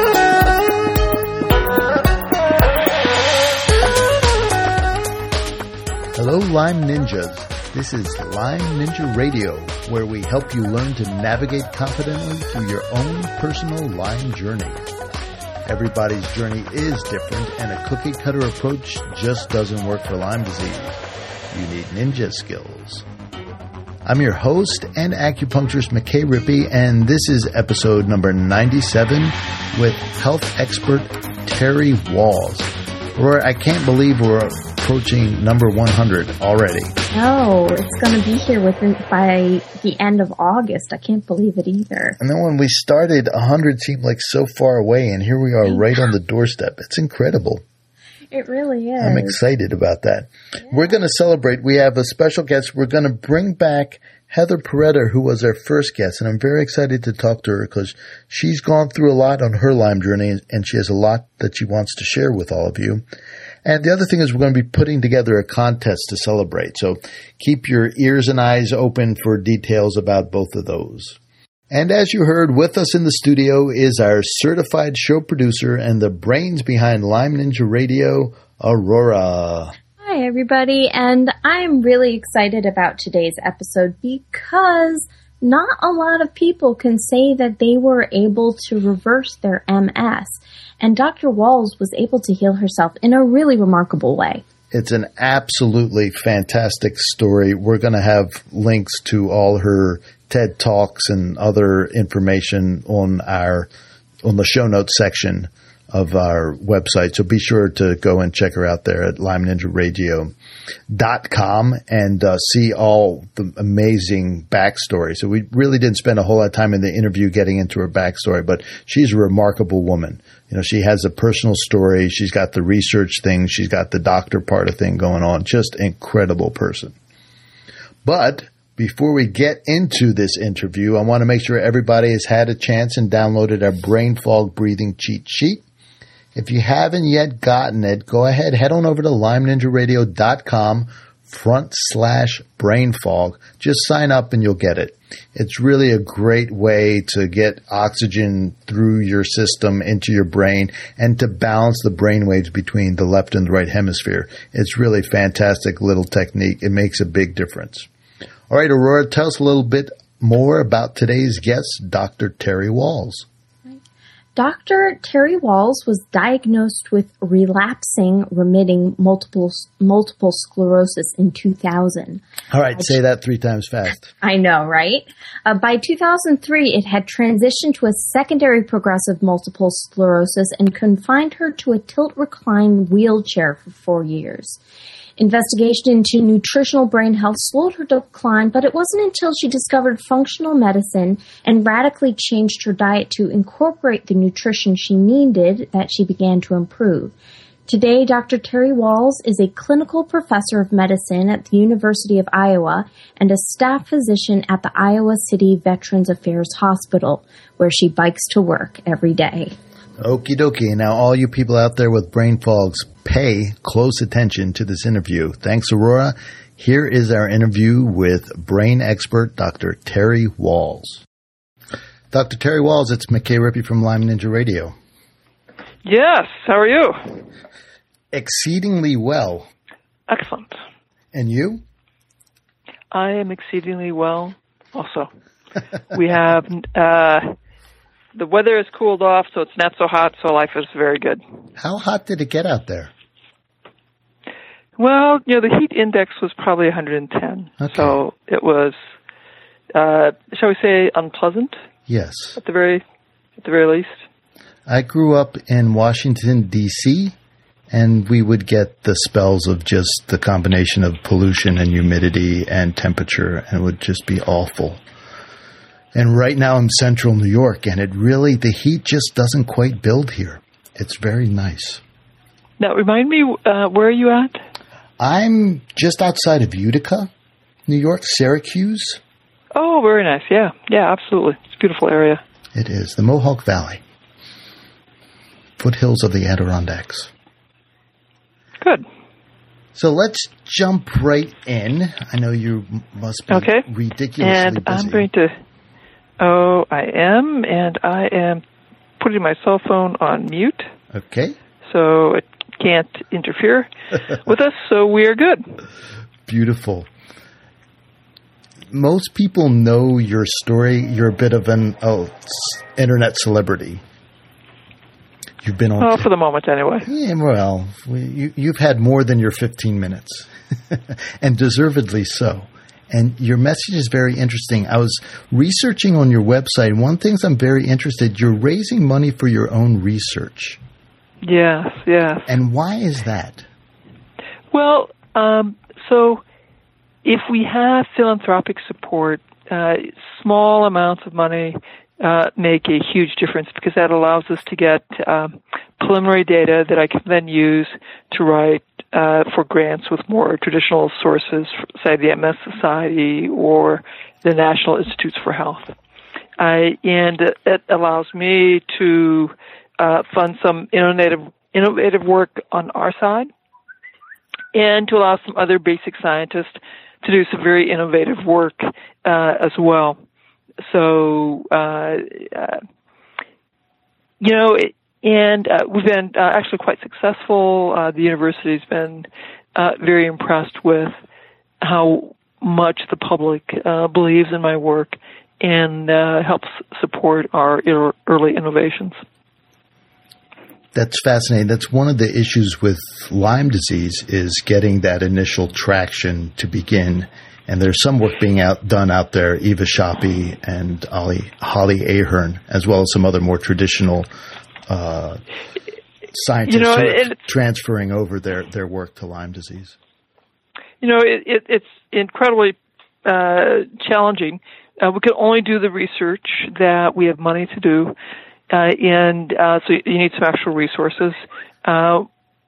Lyme Ninjas. This is Lyme Ninja Radio, where we help you learn to navigate confidently through your own personal Lyme journey. Everybody's journey is different, and a cookie cutter approach just doesn't work for Lyme disease. You need ninja skills. I'm your host and acupuncturist McKay Rippey, and this is episode number 97 with health expert Terry Wahls. Or I can't believe we're approaching number 100 already. No, it's going to be here within by the end of August. I can't believe it either. And then when we started, 100 seemed like so far away, and here we are right on the doorstep. It's incredible. It really is. I'm excited about that. Yeah. We're going to celebrate. We have a special guest. We're going to bring back Heather Peretta, who was our first guest, and I'm very excited to talk to her because she's gone through a lot on her Lyme journey, and she has a lot that she wants to share with all of you. And the other thing is we're going to be putting together a contest to celebrate. So keep your ears and eyes open for details about both of those. And as you heard, with us in the studio is our certified show producer and the brains behind Lyme Ninja Radio, Aurora. Hi, everybody. And I'm really excited about today's episode because not a lot of people can say that they were able to reverse their MS. And Dr. Wahls was able to heal herself in a really remarkable way. It's an absolutely fantastic story. We're going to have links to all her TED Talks and other information on our on the show notes section of our website. So be sure to go and check her out there at Lyme Ninja Radio com and uh, see all the amazing backstory. So we really didn't spend a whole lot of time in the interview getting into her backstory, but she's a remarkable woman. You know, she has a personal story. She's got the research thing. She's got the doctor part of thing going on. Just incredible person. But before we get into this interview, I want to make sure everybody has had a chance and downloaded our brain fog breathing cheat sheet. If you haven't yet gotten it, go ahead, head on over to lymeninjaradio.com front slash brain fog. Just sign up and you'll get it. It's really a great way to get oxygen through your system into your brain and to balance the brain waves between the left and the right hemisphere. It's really fantastic little technique. It makes a big difference. All right, Aurora, tell us a little bit more about today's guest, Dr. Terry Wahls. Dr. Terry Wahls was diagnosed with relapsing remitting multiple multiple sclerosis in 2000. All right, say that 3 times fast. I know, right? Uh, by 2003, it had transitioned to a secondary progressive multiple sclerosis and confined her to a tilt recline wheelchair for 4 years. Investigation into nutritional brain health slowed her decline, but it wasn't until she discovered functional medicine and radically changed her diet to incorporate the nutrition she needed that she began to improve. Today, Dr. Terry Wahls is a clinical professor of medicine at the University of Iowa and a staff physician at the Iowa City Veterans Affairs Hospital, where she bikes to work every day. Okie dokie. Now, all you people out there with brain fogs, pay close attention to this interview. Thanks, Aurora. Here is our interview with brain expert Dr. Terry Wahls. Dr. Terry Wahls, it's McKay Rippey from Lyme Ninja Radio. Yes, how are you? Exceedingly well. Excellent. And you? I am exceedingly well also. we have uh, the weather has cooled off, so it's not so hot, so life is very good. How hot did it get out there? Well, you know, the heat index was probably 110. Okay. So it was, uh, shall we say, unpleasant? Yes. At the very, at the very least. I grew up in Washington D.C. and we would get the spells of just the combination of pollution and humidity and temperature, and it would just be awful. And right now I'm central New York, and it really, the heat just doesn't quite build here. It's very nice. Now, remind me, uh, where are you at? I'm just outside of Utica, New York, Syracuse. Oh, very nice. Yeah, yeah, absolutely. It's a beautiful area. It is. The Mohawk Valley, foothills of the Adirondacks. Good. So let's jump right in. I know you must be okay. ridiculously and busy. I'm going to Oh, I am, and I am putting my cell phone on mute. Okay. So it can't interfere with us, so we are good. Beautiful. Most people know your story. You're a bit of an oh, internet celebrity. You've been on. Oh, for the moment, anyway. Yeah, well, you, you've had more than your 15 minutes, and deservedly so. And your message is very interesting. I was researching on your website. One thing I'm very interested. You're raising money for your own research. Yes, yes. And why is that? Well, um, so if we have philanthropic support, uh, small amounts of money uh, make a huge difference because that allows us to get um, preliminary data that I can then use to write uh, for grants with more traditional sources, say the MS Society or the National Institutes for Health. And it allows me to uh, fund some innovative innovative work on our side, and to allow some other basic scientists to do some very innovative work uh, as well. So, uh, uh, you know, and uh, we've been uh, actually quite successful. Uh, the university's been uh, very impressed with how much the public uh, believes in my work and uh, helps support our early innovations. That's fascinating. That's one of the issues with Lyme disease is getting that initial traction to begin. And there's some work being out, done out there, Eva Sapi and Ollie, Holly Ahern, as well as some other more traditional uh, scientists you know, it, transferring over their, their work to Lyme disease? You know, it, it, it's incredibly uh, challenging. Uh, we can only do the research that we have money to do, uh, and uh, so you need some actual resources. Uh,